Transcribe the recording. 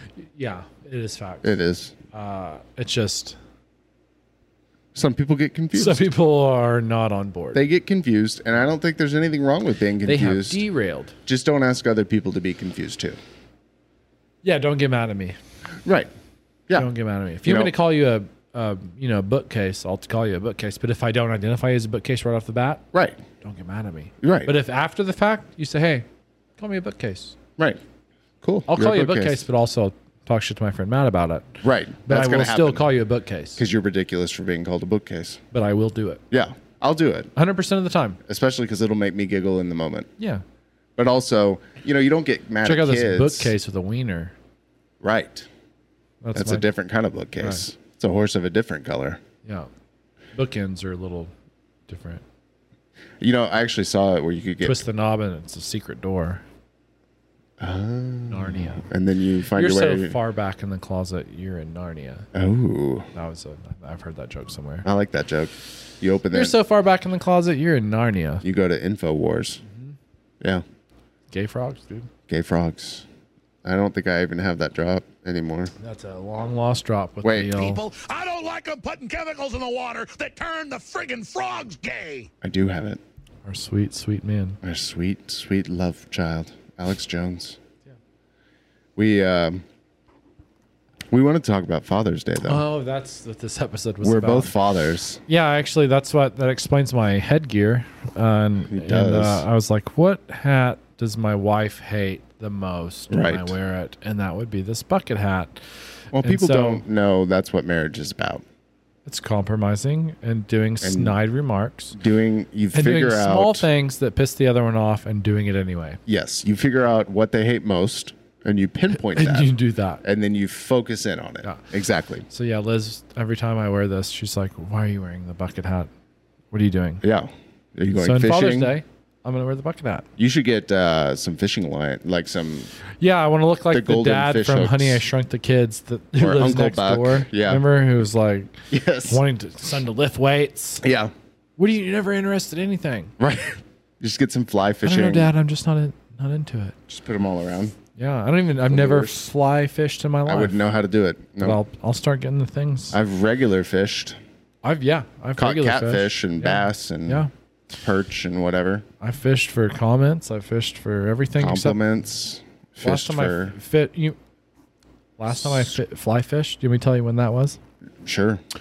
Yeah, it is fact. It is. it's just Some people get confused. some people are not on board. they get confused, and I don't think there's anything wrong with being They have confused. derailed. Just don't ask other people to be confused too. Yeah, don't get mad at me. Right. Yeah. Don't get mad at me. If You you're know- going to call you a, a you know a bookcase, I'll call you a bookcase. But if I don't identify you as a bookcase right off the bat, Right. don't get mad at me. Right. But if after the fact you say, "Hey, call me a bookcase," Right. Cool. I'll You're call you a bookcase, but also I'll talk shit to my friend Matt about it. Right. But I will still happen. call you a bookcase. because you're ridiculous for being called a bookcase. But I will do it Yeah, I'll do it, 100 percent of the time. especially because it'll make me giggle in the moment. Yeah. But also, you know, you don't get mad Check at out kids. this bookcase with a wiener. Right. That's my- a different kind of bookcase. It's a horse of a different color. Yeah. Bookends are a little different. You know, I actually saw it where you could get, Twist the knob and it's a secret door. Narnia. and then you Ah. find You're your so way. far back in the closet, you're in Narnia. Oh, That was a, I've heard that joke somewhere. I like that joke. You open You're that. so far back in the closet, you're in Narnia. you go to Infowars. Mm-hmm. Yeah, Gay frogs, dude. gay frogs. I don't think I even have that drop anymore. That's a long lost drop with Wait. the old- People, I don't like them putting chemicals in the water that turn the friggin' frogs gay. I do have it. our sweet, sweet man. Our sweet, sweet love child, Alex Jones. We um, we want to talk about Father's Day though. Oh, that's what this episode was We're about. both fathers. Yeah, actually, that's what that explains my headgear. Uh, and and, does. uh, I was like, what hat does my wife hate the most when I Right. wear it? And that would be this bucket hat. Well, And people so- don't know that's what marriage is about. It's compromising and doing snide remarks Doing you and figure doing out small things that piss the other one off and doing it anyway. yes, you figure out what they hate most, and you pinpoint And that, you do that. and then you focus in on it. Yeah. Exactly. So yeah, Liz, every time I wear this, she's like, "Why are you wearing the bucket hat? What are you doing?" Yeah. Are you going so on fishing? Father's Day, I'm gonna wear the bucket hat. You should get uh, some fishing line, like some Yeah, I want to look The like the, golden dad fish from hooks. Honey I Shrunk the Kids that who Or lives Uncle next Buck. door. Yeah. remember who was like yes, wanting to son to lift weights. yeah, What are you? You're never interested in anything. right. Just get some fly I fishing. don't know, Dad. I'm just not in, not into it. Just put them all around. Yeah, I don't even. I've never worst. fly fished in my life. I wouldn't know how to do it. No, But I'll I'll start getting the things. I've, I've regular fished, yeah, I've caught regular catfish fished. and bass and Yeah, perch and whatever. I fished for comments. I fished for everything except Compliments. last Fished time for I fit you. Last time I fi- fly fished. Do you want me to tell you when that was? sure.